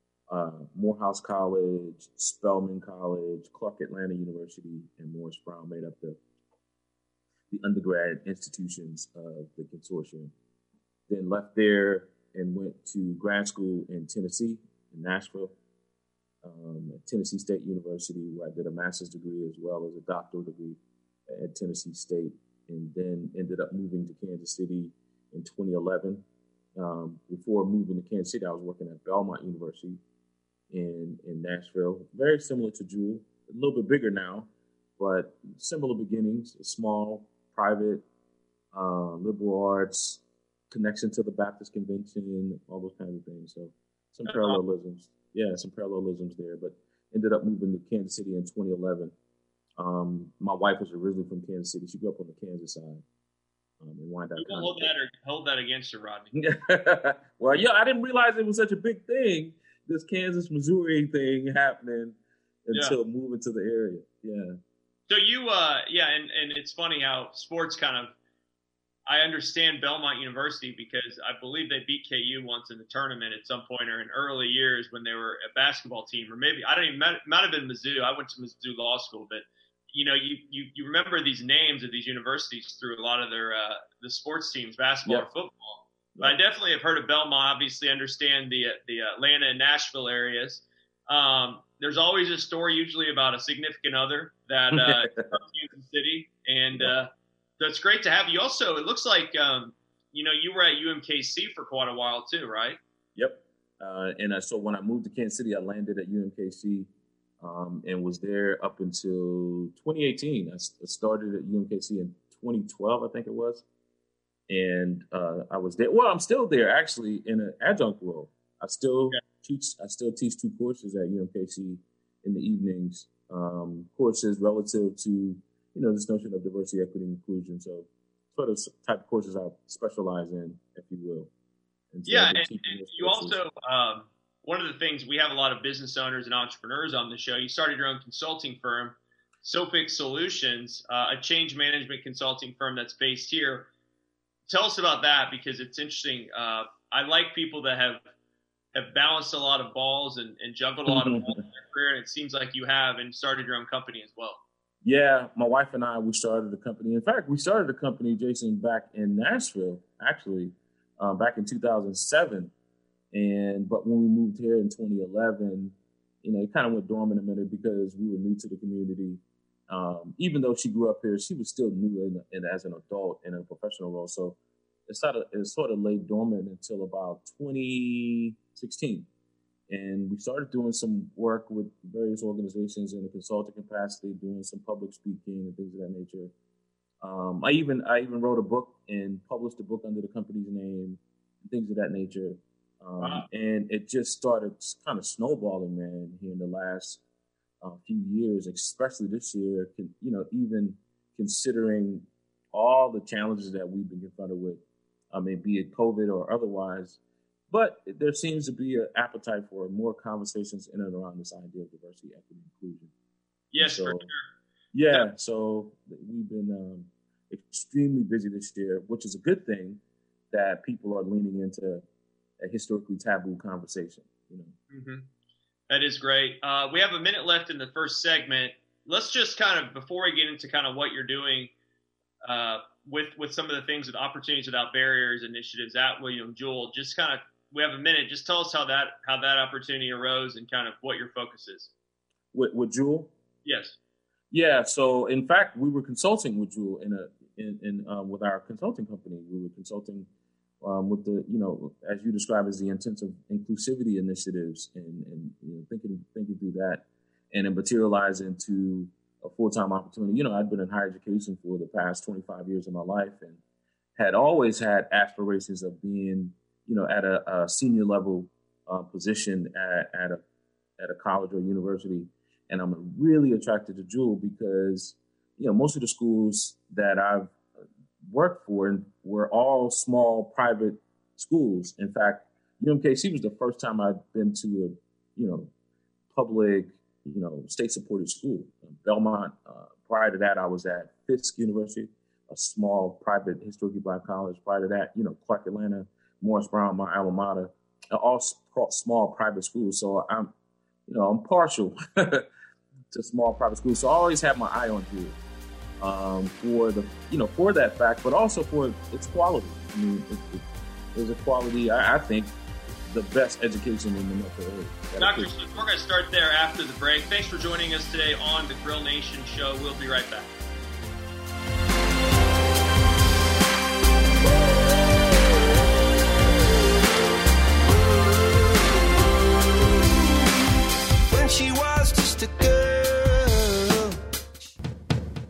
uh, Morehouse College, Spelman College, Clark Atlanta University, and Morris Brown made up the the undergrad institutions of the consortium. Then left there and went to grad school in Tennessee, in Nashville, um, at Tennessee State University, where I did a master's degree as well as a doctoral degree at Tennessee State, and then ended up moving to Kansas City in 2011. Um, before moving to Kansas City, I was working at Belmont University in in Nashville. Very similar to Jewell, a little bit bigger now, but similar beginnings. A small, private, uh, liberal arts connection to the Baptist Convention, all those kinds of things. So some parallelisms. Yeah, some parallelisms there. But ended up moving to Kansas City in 2011. Um, my wife was originally from Kansas City. She grew up on the Kansas side. Um, in Wyandotte You hold that or hold that against you, Rodney. well, yeah, I didn't realize it was such a big thing. This Kansas Missouri thing happening until moving to the area. Yeah, So you, uh, yeah, and, and it's funny how sports kind of I understand Belmont University because I believe they beat KU once in the tournament at some point or in early years when they were a basketball team, or maybe I don't even might, might have been Mizzou. I went to Mizzou Law School, but you know, you, you you remember these names of these universities through a lot of their uh, the sports teams, basketball Yep. or football. But I definitely have heard of Belmont. Obviously, understand the the Atlanta and Nashville areas. Um, there's always a story, usually about a significant other that uh, from Kansas City, and uh, so it's great to have you. Also, it looks like um, you know you were at UMKC for quite a while too, right? Yep. Uh, and uh, so when I moved to Kansas City, I landed at UMKC um, and was there up until 2018. I started at UMKC in 2012, I think it was. And uh, I was there. Well, I'm still there actually in an adjunct role. I still Okay. teach. I still teach two courses at UMKC in the evenings. Um, courses relative to you know this notion of diversity, equity, and inclusion. So sort of type of courses I specialize in, if you will. And so Yeah, and, and you courses. also um, one of the things we have a lot of business owners and entrepreneurs on the show. You started your own consulting firm, Sophix Solutions, uh, a change management consulting firm that's based here. Tell us about that because it's interesting. Uh, I like people that have have balanced a lot of balls and, and juggled a lot of balls in their career, and it seems like you have, and started your own company as well. Yeah, my wife and I we started a company. In fact, we started a company, Jason, back in Nashville, actually, um, back in 2007. And but when we moved here in 2011, you know, it kind of went dormant a minute because we were new to the community. Um, even though she grew up here, she was still new in, in as an adult in a professional role. So it sort of it sort of lay dormant until about 2016 and we started doing some work with various organizations in a consulting capacity, doing some public speaking and things of that nature. Um, I even I even wrote a book and published a book under the company's name, and things of that nature. Um, Wow. And it just started kind of snowballing, man, here in the last uh, few years, especially this year. Can, you know, even considering all the challenges that we've been confronted with, I mean, be it COVID or otherwise, but there seems to be an appetite for more conversations in and around this idea of diversity, equity, and inclusion. Yes, So, for sure. Yeah, so we've been um, extremely busy this year, which is a good thing that people are leaning into a historically taboo conversation. You know, hmm That is great. Uh, we have a minute left in the first segment. Let's just kind of before we get into kind of what you're doing uh, with with some of the things with opportunities without barriers initiatives at William Jewell. Just kind of we have a minute. Just tell us how that how that opportunity arose and kind of what your focus is. with, with Jewell. Yes. Yeah, so in fact, we were consulting with Jewell in a in, in um, with our consulting company. We were consulting um, with the you know as you describe as the intensive inclusivity initiatives and and you know thinking thinking through that and it materialized into a full time opportunity. You know, I'd been in higher education for the past twenty five years of my life and had always had aspirations of being you know at a, a senior level uh, position at, at a at a college or university and I'm really attracted to Jewell because you know most of the schools that I've worked for were all small private schools. In fact, UMKC was the first time I've been to a you know public you know state supported school. Belmont. Uh, prior to that, I was at Fisk University, a small private historically black college. Prior to that, you know Clark Atlanta, Morris Brown, my alma mater, all small private schools. So I'm you know I'm partial to small private schools. So I always have my eye on here um, for the you know for that fact, but also for its quality. I mean, it, it, a quality. I, I think the best education in the metro area. Dr. Smith, we're going to start there after the break. Thanks for joining us today on the Grill Nation show. We'll be right back. Just a girl.